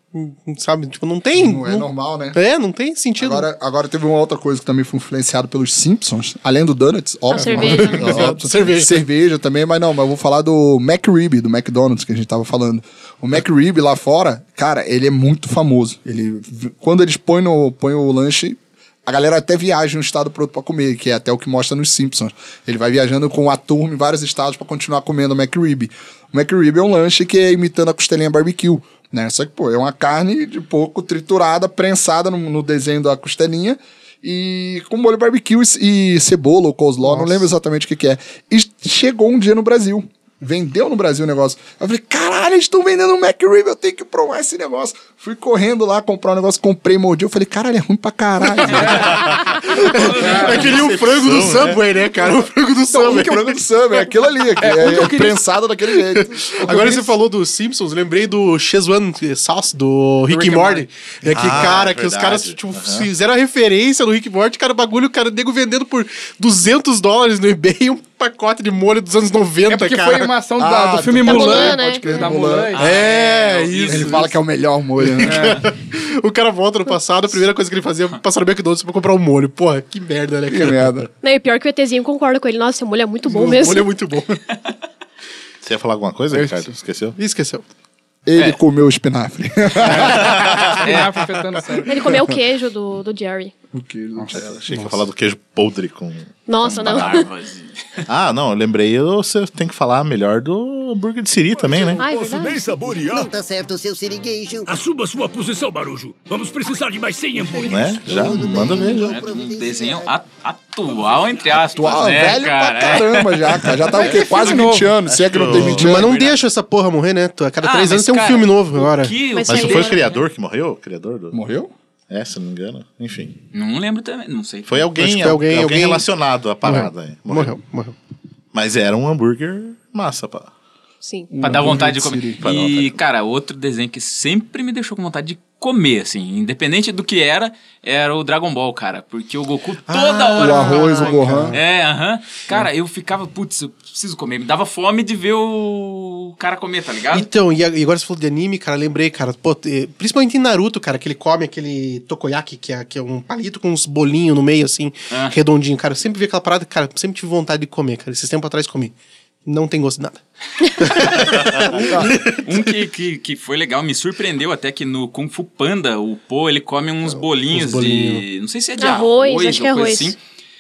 sabe? Tipo, não tem. Não é normal, né? É, não tem sentido. Agora, agora teve uma outra coisa que também foi influenciado pelos Simpsons, além do Donuts, óbvio. cerveja, né? Óbvio. Cerveja. Cerveja também, mas não, mas eu vou falar do McRib, do McDonald's que a gente tava falando. O McRib lá fora, cara, ele é muito famoso. Ele, quando eles põem, no, põem o lanche, a galera até viaja de um estado pro outro pra comer, que é até o que mostra nos Simpsons. Ele vai viajando com a turma em vários estados pra continuar comendo o McRib. O McRib é um lanche que é imitando a costelinha barbecue. Né? Só que, pô, é uma carne de pouco triturada, prensada no, no desenho da costelinha e com molho barbecue e, e cebola ou coleslaw, não lembro exatamente o que, que é. E chegou um dia no Brasil. Vendeu no Brasil o negócio. Eu falei, caralho, eles estão vendendo um McRib, eu tenho que provar esse negócio. Fui correndo lá comprar o negócio, comprei, mordi. Eu falei, caralho, é ruim pra caralho. é que nem o frango do Subway, né, cara? O frango do Summer, frango do Summer, é aquilo ali, que é, prensado daquele jeito. Agora você falou dos Simpsons, lembrei do Szechuan Sauce, do Rick Rick e and Morty. É que, Ah, cara, que os verdade. caras tipo, Aham. fizeram a referência no Rick e Morty, cara, o bagulho, o cara, nego vendendo por 200 dólares no eBay um pacote de molho dos anos 90, É porque cara. foi uma ação da- Ah, do filme da Mulan. Mulan, né? Pode crer, Da Mulan. Mulan. tá É, isso. Ele fala que é o melhor molho, né? O cara volta no passado, a primeira coisa que ele fazia é passar no McDonald's pra comprar um molho. Porra, que merda, né, Que cara? merda. Não, e pior é que o ETzinho concorda com ele. Nossa, o molho é muito bom O mesmo. molho é muito bom. Você ia falar alguma coisa, Ricardo? Esqueceu? Ih, Esqueceu. Ele comeu espinafre. É, foi afetando, sério. Ele comeu o queijo do, do Jerry. O queijo não tinha. Eu achei que ia falar do queijo podre com. Nossa, não. Tá Larvas. Ah, não, eu lembrei, você tem que falar melhor do hambúrguer de Siri também, né? Ai, Ah, é verdade. Não tá certo, seu sirigueijo. Assuma sua posição, Marujo. Vamos precisar de mais 100 hambúrgueres. Né? Já, manda ver. já. Um desenho a- atual, entre aspas, Atual, né, velho cara? pra caramba já, cara. Já tá o quê? Quase 20 anos. Se é que não tem 20 Mas anos. não deixa essa porra morrer, né? A cada Ah, três mas, anos tem um cara, filme novo agora. O que, o Mas Mas que- foi o criador que morreu? O criador do. Morreu? É, se não me engano. Enfim. Não lembro também, não sei. Foi alguém, Acho que foi al- alguém- alguém, alguém- relacionado à parada. Morreu. hein? Morreu, morreu. Mas era um hambúrguer massa, pá. Sim. um Pra dar vontade de Siri. comer. Pra dar vontade de E, cara, outro desenho que sempre me deixou com vontade de comer, assim, independente do que era, era o Dragon Ball, cara. Porque o Goku toda hora. Ah, O arroz, o ficava- Gohan. É, aham. Cara, eu ficava, putz, eu preciso comer. Me dava fome de ver o cara comer, tá ligado? Então, e a- e agora você falou de anime, cara, lembrei, cara, pô, te- principalmente em Naruto, cara, que ele come aquele tokoyaki, que é, que é um palito com uns bolinhos no meio, assim, Ah. redondinho, cara, eu sempre vi aquela parada, cara, sempre tive vontade de comer, cara, esses tempos atrás comi. Não tem gosto de nada. Um que, que, que foi legal, me surpreendeu até que no Kung Fu Panda, o Po, ele come uns É, bolinhos, de. Não sei se é de Arroz, arroz, acho ou que é coisa arroz. assim.